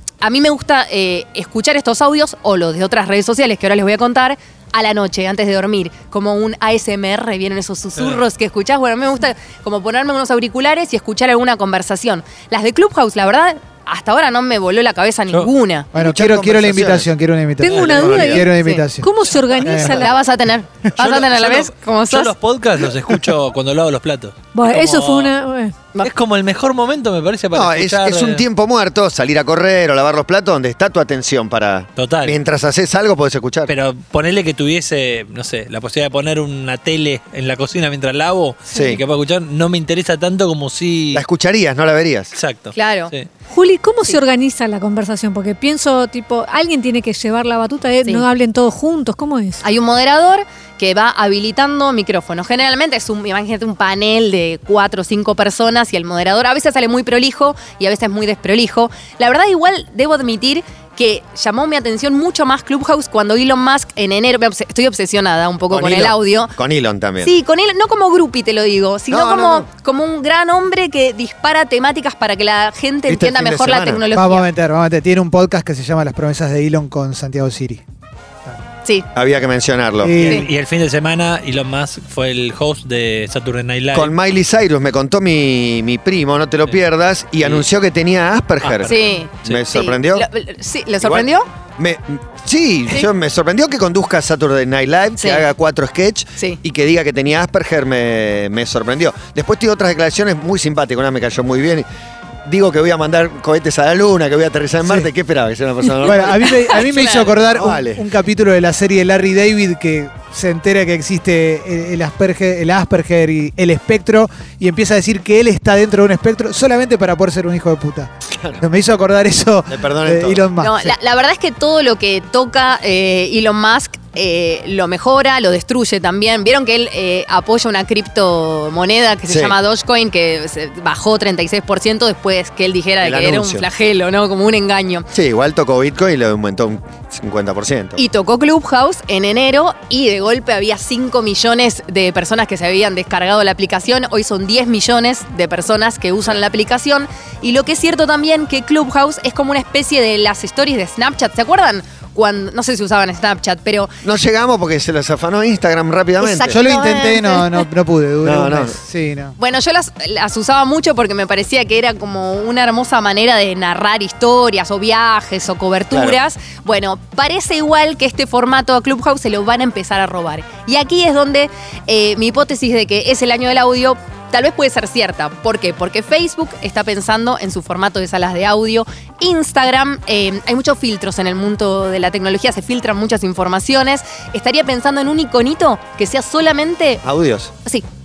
a mí me gusta eh, escuchar estos audios o los de otras redes sociales que ahora les voy a contar. A la noche, antes de dormir, como un ASMR, vienen esos susurros que escuchás. Bueno, a mí me gusta como ponerme unos auriculares y escuchar alguna conversación. Las de Clubhouse, la verdad, hasta ahora no me voló la cabeza Yo- ninguna. Bueno, Muchas quiero, quiero la conversaciones. invitación, quiero una invitación. Tengo una duda. Quiero una Sí. invitación. ¿Cómo se organiza Esa la vas a tener. Vas a Yo lo- tener a la yo vez lo- como Yo sos. los podcasts los escucho cuando lavo los platos. Bueno, Como- eso fue una. bueno. Es como el mejor momento, me parece, para No, es, escuchar. es un eh, tiempo muerto, salir a correr o lavar los platos, donde está tu atención para. Total. Mientras haces algo, podés escuchar. Pero ponerle que tuviese, no sé, la posibilidad de poner una tele en la cocina mientras lavo Sí. y que pueda escuchar, no me interesa tanto como si. la escucharías, no la verías. Exacto. Claro. Sí. Juli, ¿cómo se organiza la conversación? Porque pienso, tipo, alguien tiene que llevar la batuta de Sí. no hablen todos juntos. ¿Cómo es? Hay un moderador que va habilitando micrófonos. Generalmente es un, imagínate un panel de cuatro o cinco personas y el moderador a veces sale muy prolijo y a veces muy desprolijo. La verdad, igual debo admitir que llamó mi atención mucho más Clubhouse cuando Elon Musk en enero. me obse- Estoy obsesionada un poco con, el Elon- audio. Con Elon también. Sí, con él, no como grupi te lo digo, sino No, no, como, no. como un gran hombre que dispara temáticas para que la gente ¿Viste el entienda fin de mejor la semana? tecnología. Vamos a meter, vamos a meter. Tiene un podcast que se llama Las promesas de Elon con Santiago Siri. Sí. Había que mencionarlo. Sí. Y el fin de semana, Elon Musk fue el host de Saturday Night Live. Con Miley Cyrus, me contó mi, mi primo, no te lo Sí. pierdas, y Sí. anunció que tenía Asperger. Asperger. Ah, Sí. ¿Me Sí. sorprendió? Lo- lo- sí, ¿le sorprendió? Me- sí, Sí. yo me sorprendió que conduzca Saturday Night Live, Sí. que haga cuatro sketch Sí. y que diga que tenía Asperger, me, me sorprendió. Después tiene otras declaraciones muy simpáticas, una me cayó muy bien. Digo que voy a mandar cohetes a la luna, que voy a aterrizar en Marte. ¿Qué esperaba? Que sea una persona normal. Bueno, a mí me, a mí me hizo acordar un, Vale. un capítulo de la serie Larry David que se entera que existe el, el Asperger, el Asperger y el espectro y empieza a decir que él está dentro de un espectro solamente para poder ser un hijo de puta. Me hizo acordar eso Me perdonen de todo. Elon Musk. No, sí. la, la verdad es que todo lo que toca eh, Elon Musk eh, lo mejora, lo destruye también. Vieron que él eh, apoya una criptomoneda que se Sí. llama Dogecoin, que se bajó 36% después que él dijera El que era un anuncio. flagelo, ¿no? Como un engaño. Sí, igual tocó Bitcoin y lo aumentó un 50%. Y tocó Clubhouse en enero y de golpe había 5 millones de personas que se habían descargado la aplicación. Hoy son 10 millones de personas que usan la aplicación. Y lo que es cierto también que Clubhouse es como una especie de las stories de Snapchat. ¿Se acuerdan? Cuando, no sé si usaban Snapchat, pero no llegamos porque se las afanó Instagram rápidamente. Exacto. Yo lo intenté, no, no, no pude. duré No, un no. mes. Sí, no. Bueno, yo las, las usaba mucho porque me parecía que era como una hermosa manera de narrar historias o viajes o coberturas. Bueno, parece igual que este formato a Clubhouse se lo van a empezar a robar. Y aquí es donde eh, mi hipótesis de que es el año del audio tal vez puede ser cierta. ¿Por qué? Porque Facebook está pensando en su formato de salas de audio. Instagram, eh, hay muchos filtros en el mundo de la tecnología, se filtran muchas informaciones. Estaría pensando en un iconito que sea solamente... Audios. Sí,